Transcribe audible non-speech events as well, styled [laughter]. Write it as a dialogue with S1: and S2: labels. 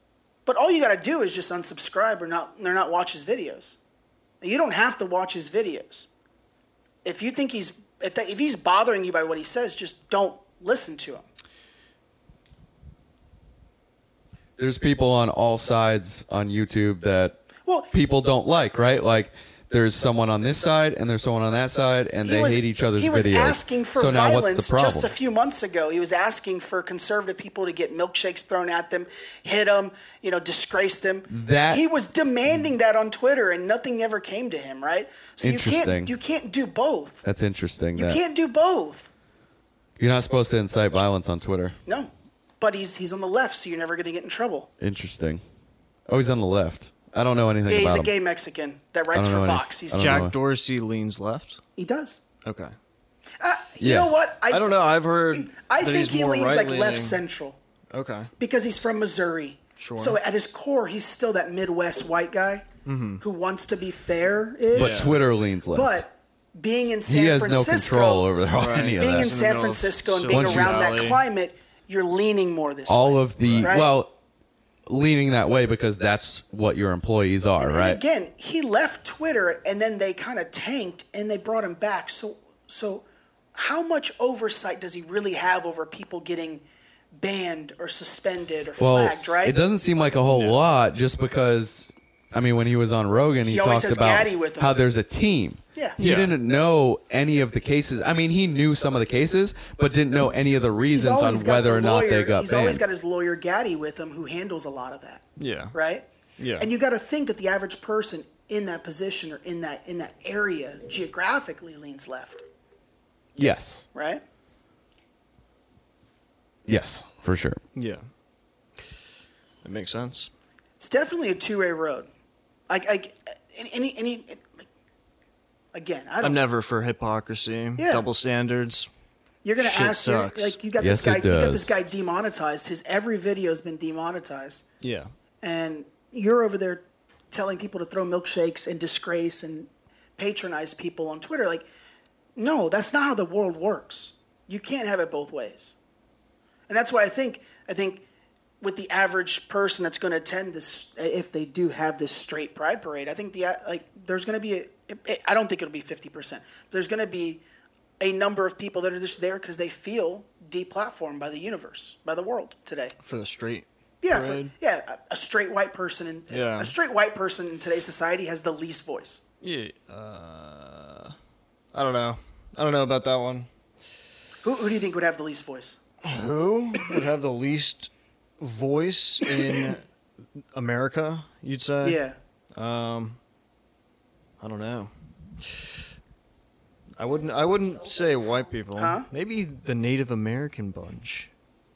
S1: But all you got to do is just unsubscribe or not or not watch his videos. You don't have to watch his videos. If you think he's if, that, if he's bothering you by what he says, just don't listen to him.
S2: There's people on all sides on YouTube that
S1: Well-
S2: people don't like, right? Like there's someone on this side and there's someone on that side, and
S1: He
S2: they
S1: was-
S2: hate each other's
S1: He was
S2: videos.
S1: asking for
S2: so now what's
S1: violence
S2: the problem?
S1: just a few months ago. He was asking for conservative people to get milkshakes thrown at them, hit them, you know, disgrace them.
S2: That-
S1: he was demanding that on Twitter, and nothing ever came to him. Right? So you
S2: Interesting.
S1: can't you can't do both.
S2: That's interesting.
S1: You
S2: that
S1: can't do both.
S2: you're not supposed to incite violence on Twitter.
S1: No. But he's he's on the left, so you're never going to get in trouble.
S2: Interesting. Oh, he's on the left. I don't know anything
S1: Yeah,
S2: about
S1: he's a
S2: him.
S1: gay Mexican that
S2: I
S1: writes
S2: don't
S1: for
S2: know any-
S1: Fox. He's
S2: I don't
S3: Jack
S2: know.
S3: Dorsey leans left.
S1: he does. Uh,
S3: Okay.
S1: You know what?
S3: I, don't know. I've heard.
S1: I
S3: that
S1: think
S3: he's
S1: he
S3: more
S1: leans like
S3: right-leaning.
S1: left central
S3: Okay.
S1: because he's from Missouri.
S3: Sure.
S1: So at his core, he's still that Midwest white guy
S2: Mhm.
S1: who wants to be fair. Ish.
S2: But Twitter leans left.
S1: But being in San
S2: he has
S1: Francisco,
S2: no control over [laughs] any of
S1: being
S2: that.
S1: in San Francisco and being
S2: Once you-
S1: around that climate, you're leaning more this way.
S2: all of the
S1: Right?
S2: well leaning that way because that's what your employees are
S1: And
S2: right
S1: again, he left Twitter and then they kind of tanked and they brought him back. So so how much oversight does he really have over people getting banned or suspended or
S2: well
S1: flagged, right?
S2: it doesn't seem like a whole lot just because i mean when he was on rogan he,
S1: He always
S2: talked
S1: has
S2: about
S1: Gaddy with him.
S2: how there's a team
S1: Yeah.
S2: he
S1: Yeah.
S2: didn't know any of the cases i mean he knew some of the cases but didn't know any of the
S1: He's
S2: reasons on
S1: always got
S2: whether
S1: the
S2: or not they
S1: lawyer-
S2: got
S1: He's always
S2: banned
S1: got his lawyer Gaddy with him who handles a lot of that,
S3: Yeah.
S1: right?
S3: Yeah.
S1: And you got to think that the average person in that position or in that in that area geographically leans left,
S2: yes
S1: right?
S2: yes for sure
S3: Yeah. That makes sense.
S1: It's definitely a two-way road. Like, like any, any, any again, I don't.
S3: I'm never for hypocrisy,
S1: Yeah.
S3: double standards.
S1: You're gonna
S3: Shit
S1: ask,
S3: sucks.
S1: You're, like, you got
S3: Yes,
S1: this guy.
S3: it
S1: You got
S3: does.
S1: this guy demonetized. His every video has been demonetized,
S3: Yeah.
S1: and you're over there telling people to throw milkshakes and disgrace and patronize people on Twitter. Like, no, that's not how the world works. You can't have it both ways, and that's why I think I think with the average person that's going to attend this, if they do have this straight pride parade, I think the uh, like there's going to be a, I don't think it'll be fifty percent. There's going to be a number of people that are just there because they feel deplatformed by the universe, by the world today.
S3: For the straight.
S1: Yeah, for-
S3: parade.
S1: yeah. a- A straight white person in
S3: Yeah.
S1: a straight white person in today's society has the least voice.
S3: Yeah. Uh, I don't know. I don't know about that one.
S1: Who, who do you think would have the least voice?
S3: Who would have the least voice in America? You'd say.
S1: Yeah.
S3: Um, I don't know. I wouldn't. I wouldn't say white people. Maybe the Native American bunch.